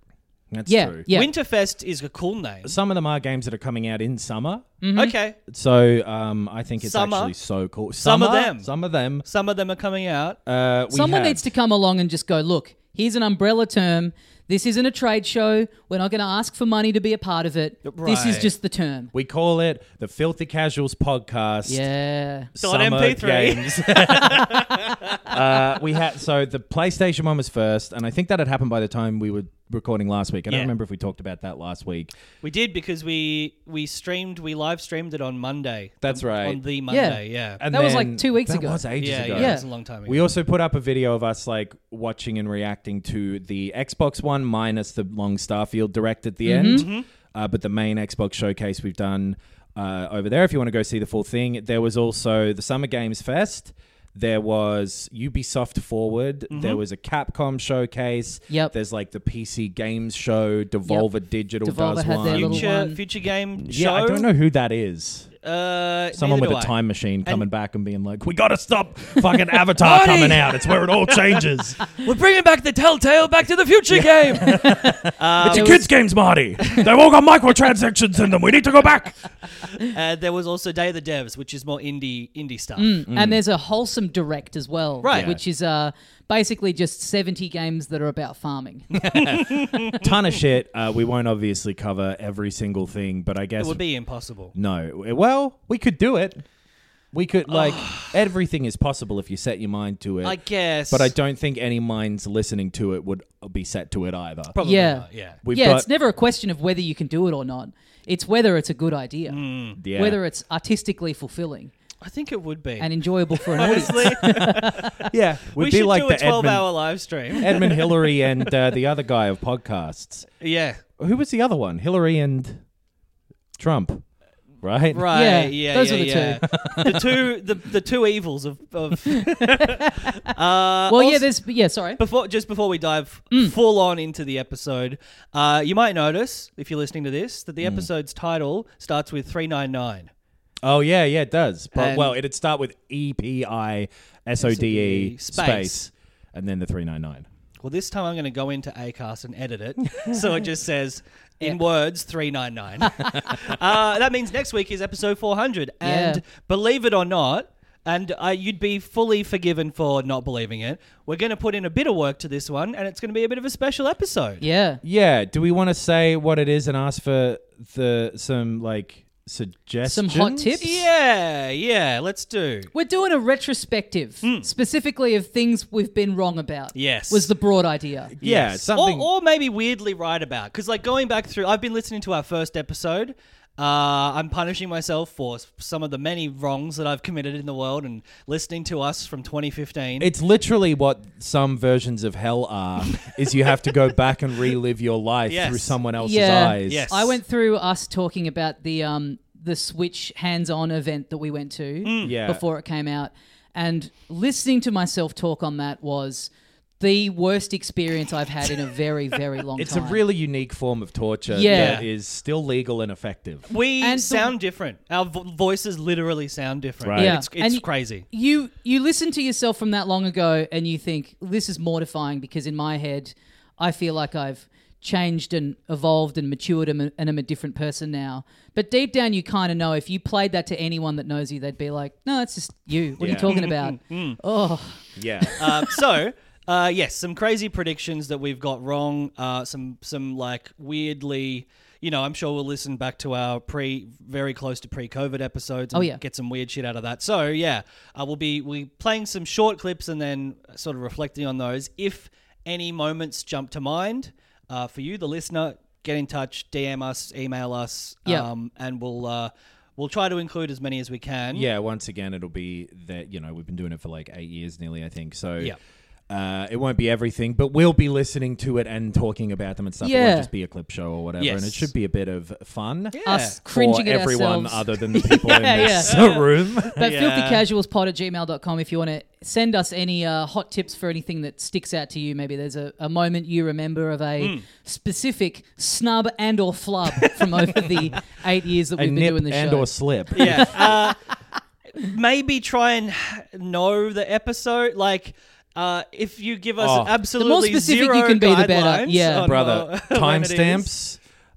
That's yeah, true. yeah. Winterfest is a cool name. Some of them are games that are coming out in summer, Okay, so um, I think it's Summer. actually so cool. Some of Summer, them. some of them. some of them are coming out. Uh, we Someone had- needs to come along and just go, look, here's an umbrella term. This isn't a trade show. We're not going to ask for money to be a part of it. This is Right. just the term. We call it the Filthy Casuals Podcast. Yeah. Summer MP3. games. uh, we had so the PlayStation one was first, and I think that had happened by the time we were recording last week. I Yeah. don't remember if we talked about that last week. We did because we we streamed, we live streamed it on Monday. That's right. On the Monday, yeah. And That was, then- like, two weeks that ago. was ages yeah, ago. yeah, Yeah. It was a long time ago. We also put up a video of us like watching and reacting to the Xbox One minus the long Starfield direct at Mm-hmm. the end, uh, but the main Xbox showcase we've done uh, over there. If you want to go see the full thing, there was also the Summer Games Fest. There was Ubisoft Forward. There was a Capcom showcase. Mm-hmm. Yep. There's like the PC Games Show. Devolver Digital Devolver does had one. their little- future one. future game yeah, show. I don't know who that is. Uh, Someone neither with do a I. time machine coming back and being like, "We gotta stop fucking Avatar coming out. It's where it all changes." We're bringing back the Telltale Back to the Future game. it's There a was- kids' games, Marty. They've all got microtransactions in them. We need to go back. uh, there was also Day of the Devs, which is more indie indie stuff. Mm. And there's a wholesome direct as well, Right. Which is uh, basically just 70 games that are about farming. Ton of shit. Uh, we won't obviously cover every single thing, but I guess It would be impossible. no. Well, we could do it. We could like everything is possible if you set your mind to it. I guess. but I don't think any minds listening to it would be set to it either. Probably Yeah. not, yeah. We've yeah, got- it's never a question of whether you can do it or not. It's whether it's a good idea, Mm. yeah. whether it's artistically fulfilling I think it would be. and enjoyable for an audience. Honestly, yeah, we we'd should be like do the a 12 Edmund, hour live stream. Edmund Hillary and uh, the other guy of podcasts. yeah. Who was the other one? Hillary and Trump, right? Right. Yeah, Yeah. yeah those are the the two. the two. The, the two evils of. of uh, well, Well, yeah, there's yeah. Sorry, Before, just before we dive full on into the episode, uh, you might notice if you're listening to this that the episode's title starts with three nine nine. Oh yeah, yeah, it does. But And- well, it'd start with E P I S O D E space. space, and then the three nine nine. Well, this time I'm going to go into Acast and edit it, so it just says in words three nine nine. Uh, That means next week is episode four hundred, and Yeah. believe it or not. And uh, you'd be fully forgiven for not believing it. We're going to put in a bit of work to this one, and it's going to be a bit of a special episode. yeah. Yeah. Do we want to say what it is and ask for the some like suggestions? tips? Yeah, yeah, let's do. We're doing a retrospective, specifically of things we've been wrong about. Yes. was the broad idea. Yeah, something. Or, or maybe weirdly right about. Because, like, going back through, I've been listening to our first episode. Uh, I'm punishing myself for s- some of the many wrongs that I've committed in the world and listening to us from 2015. it's literally what some versions of hell are. is you have to go back and relive your life Yes. through someone else's Yeah. eyes. Yes. I went through us talking about the um the Switch hands-on event that we went to Yeah. before it came out, and listening to myself talk on that was the worst experience I've had in a very very long It's a time. really unique form of torture Yeah. that is still legal and effective. we and the- sound different. Our vo- voices literally sound different. Right. Yeah. It's, it's And- crazy. you you listen to yourself from that long ago and you think this is mortifying because in my head I feel like I've changed and evolved and matured and am- and I'm a different person now. But deep down you kind of know if you played that to anyone that knows you they'd be like, "No, it's just you. What are Yeah. you talking about?" oh, Yeah. Uh, so. Uh, yes, some crazy predictions that we've got wrong. Uh, some some like weirdly, you know. I'm sure we'll listen back to our pre, very close to pre-COVID episodes. And Oh, yeah. get some weird shit out of that. So yeah, uh, we'll be we playing some short clips and then sort of reflecting on those if Any moments jump to mind uh, for you, the listener? Get in touch, DM us, email us, Yeah. um, and we'll uh, we'll try to include as many as we can. Yeah, once again, it'll be that, you know, we've been doing it for like eight years nearly, I think. So Yeah. uh, it won't be everything, but we'll be listening to it and talking about them and stuff. It Yeah. won't just be a clip show or whatever. And Yes. it should be a bit of fun. Yeah. Us For cringing at everyone ourselves. other than the people in Yeah, this room. But Yeah. filthycasualspod at gmail.com if you want to send us any uh, hot tips for anything that sticks out to you. Maybe there's a, a moment you remember of Hmm. a specific snub and or flub from over the eight years that A we've been nip doing the and show. or slip. yeah. Uh, maybe try and know the episode. Like, uh, if you give us Oh. absolutely specific you zero can be, the better. guidelines Yeah. on, uh, Brother, when it is- timestamps.